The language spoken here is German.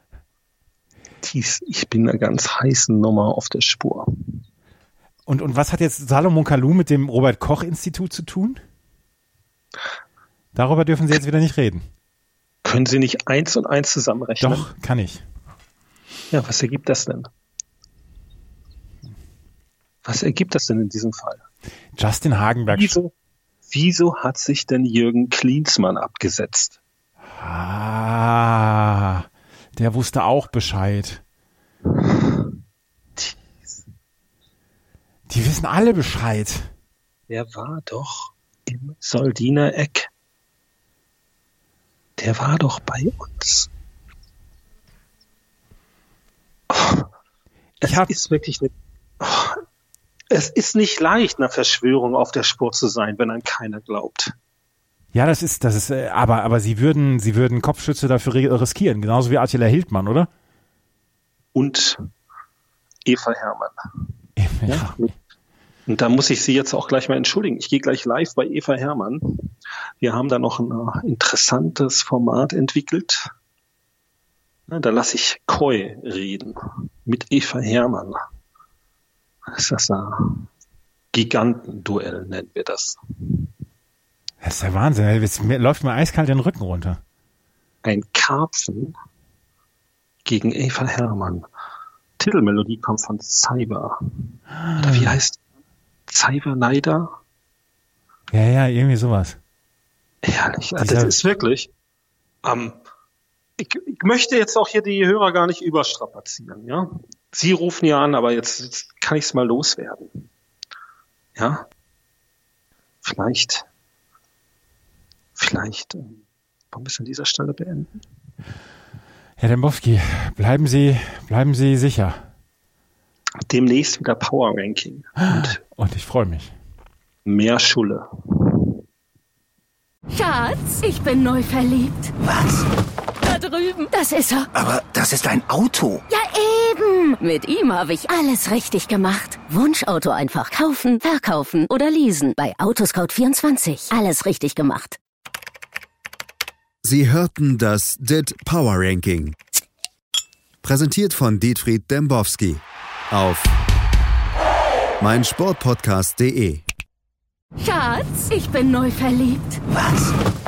Thies, ich bin einer ganz heißen Nummer auf der Spur. Und, und was hat jetzt Salomon Kalou mit dem Robert-Koch-Institut zu tun? Darüber dürfen Sie jetzt wieder nicht reden. Können Sie nicht eins und eins zusammenrechnen? Doch, kann ich. Ja, was ergibt das denn? Was ergibt das denn in diesem Fall? Justin Hagenberg. Wieso, wieso hat sich denn Jürgen Klinsmann abgesetzt? Ah, der wusste auch Bescheid. Die wissen alle Bescheid. Der war doch im Soldiner Eck. Der war doch bei uns. Oh, es Ich hab- ist wirklich eine. Oh, es ist nicht leicht, einer Verschwörung auf der Spur zu sein, wenn an keiner glaubt. Ja, das ist, das ist, äh, aber, aber sie würden, sie würden Kopfschütze dafür ri- riskieren, genauso wie Attila Hildmann, oder? Und Eva Hermann. Ja. Und da muss ich Sie jetzt auch gleich mal entschuldigen. Ich gehe gleich live bei Eva Hermann. Wir haben da noch ein äh, interessantes Format entwickelt. Na, Da lasse ich Koi reden mit Eva Hermann. Das ist das ein Gigantenduell, nennen wir das. Das ist der Wahnsinn. ey. Jetzt mir- läuft mir eiskalt den Rücken runter. Ein Karpfen gegen Eva Hermann. Titelmelodie kommt von Cyber. Oder wie heißt Cyber Neider? Ja, ja, irgendwie sowas. Herrlich. Ja, das Dieser- ist wirklich. Ähm, ich, ich möchte jetzt auch hier die Hörer gar nicht überstrapazieren. Ja? Sie rufen ja an, aber jetzt, jetzt kann ich es mal loswerden. Ja? Vielleicht. Vielleicht. Ähm, wollen wir es an dieser Stelle beenden? Herr Dembowski, bleiben Sie, bleiben Sie sicher. Demnächst wieder Power Ranking. Und Und ich freue mich. mehr Schulle. Schatz, ich bin neu verliebt. Was? Da drüben. Das ist er. Aber das ist ein Auto. Ja, eben. Mit ihm habe ich alles richtig gemacht. Wunschauto einfach kaufen, verkaufen oder leasen. Bei Autoscout24. Alles richtig gemacht. Sie hörten das DIT Power Ranking. Präsentiert von Dietfried Dembowski auf meinsportpodcast.de. Schatz, ich bin neu verliebt. Was?